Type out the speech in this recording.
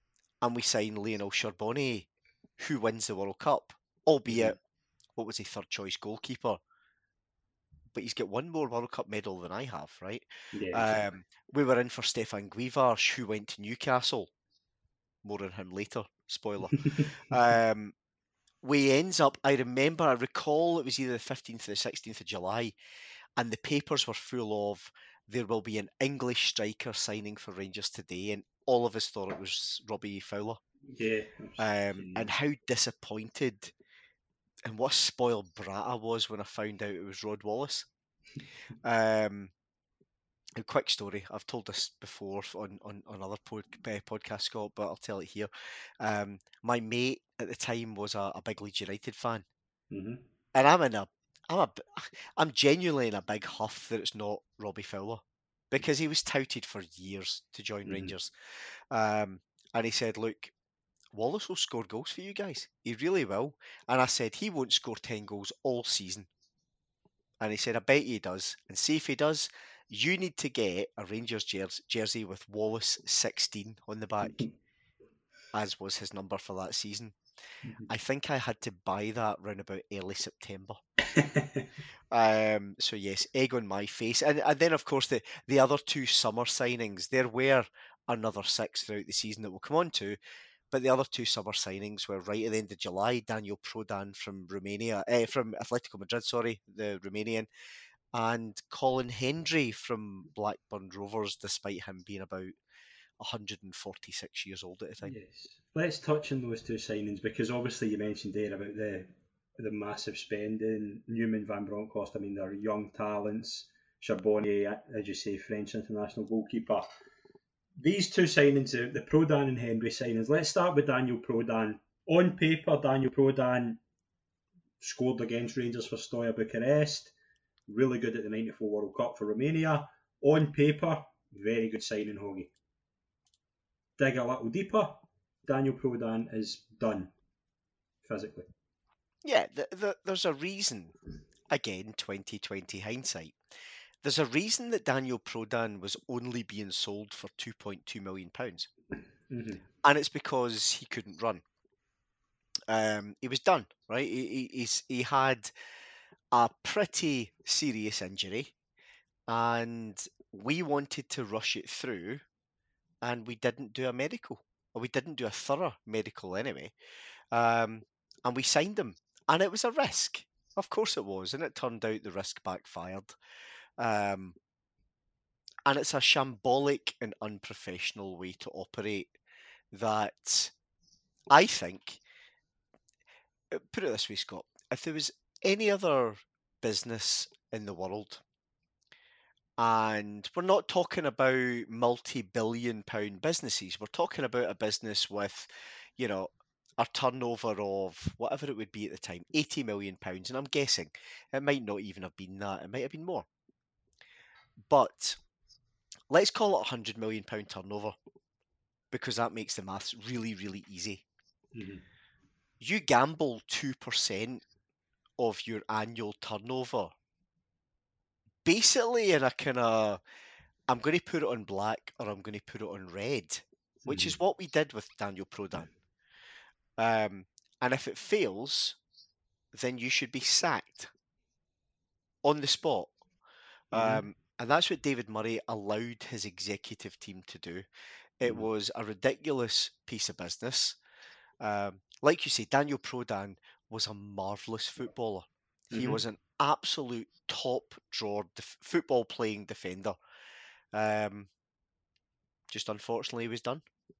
and we sign Lionel Charbonnier, who wins the World Cup, albeit what was he third choice goalkeeper, but he's got one more World Cup medal than I have, right? Yeah. Um, we were in for Stefan Guivarc'h, who went to Newcastle. More on him later. Spoiler. Um, we ends up. I remember. I recall it was either the fifteenth or the sixteenth of July, and the papers were full of there will be an English striker signing for Rangers today, and all of us thought it was Robbie Fowler. yeah. Um, and how disappointed and what a spoiled brat I was when I found out it was Rod Wallace. Um, a quick story. I've told this before on on, on other pod, uh, podcasts, Scott, but I'll tell it here. Um, my mate at the time was a, a big Leeds United fan, Mhm. and I'm in a I'm a I'm genuinely in a big huff that it's not Robbie Fowler because he was touted for years to join Mhm. Rangers, um, and he said, "Look, Wallace will score goals for you guys. He really will." And I said, "He won't score ten goals all season." And he said, I bet he does. And see if he does, you need to get a Rangers jersey with Wallace 16 on the back, as was his number for that season. Mhm. I think I had to buy that round about early September. Um, so yes, egg on my face. And, and then of course the, the other two summer signings, there were another six throughout the season that we'll come on to. But the other two summer signings were right at the end of July. Daniel Prodan from Romania, eh, from Atletico Madrid, sorry, the Romanian, and Colin Hendry from Blackburn Rovers, despite him being about 146 years old at the time. Yes. Let's touch on those two signings because obviously you mentioned there about the the massive spending. Numan, Van Bronckhorst, I mean, they're young talents. Charbonnier, as you say, French international goalkeeper. These two signings, the, the Prodan and Hendry signings, let's start with Daniel Prodan. On paper, Daniel Prodan scored against Rangers for Steaua Bucharest. Really good at the 94 World Cup for Romania. On paper, very good signing, Hoggy. Dig a little deeper, Daniel Prodan is done physically. Yeah, the, the, there's a reason, again, 2020 hindsight. There's a reason that Daniel Prodan was only being sold for 2.2 million pounds, Mm-hmm. and it's because he couldn't run. Um, he was done, right? He, he, he's, he had a pretty serious injury, and we wanted to rush it through, and we didn't do a medical, or we didn't do a thorough medical anyway. Um, and we signed him, and it was a risk. Of course it was, and it turned out the risk backfired. Um, and it's a shambolic and unprofessional way to operate that I think. uh, Put it this way, Scott. If there was any other business in the world, and we're not talking about multi-billion pound businesses, we're talking about a business with, you know, a turnover of whatever it would be at the time, 80 million pounds. And I'm guessing it might not even have been that, it might have been more. But let's call it a 100 million pound turnover because that makes the maths really, really easy. Mm-hmm. You gamble 2% of your annual turnover basically in a kind of I'm going to put it on black or I'm going to put it on red, which is what we did with Daniel Prodan. Um, and if it fails, then you should be sacked on the spot. Mhm. Um, and that's what David Murray allowed his executive team to do. It Mhm. was a ridiculous piece of business. Um, like you say, Daniel Prodan was a marvellous footballer. He Mhm. was an absolute top drawer def- football playing defender. Um, just unfortunately, he was done.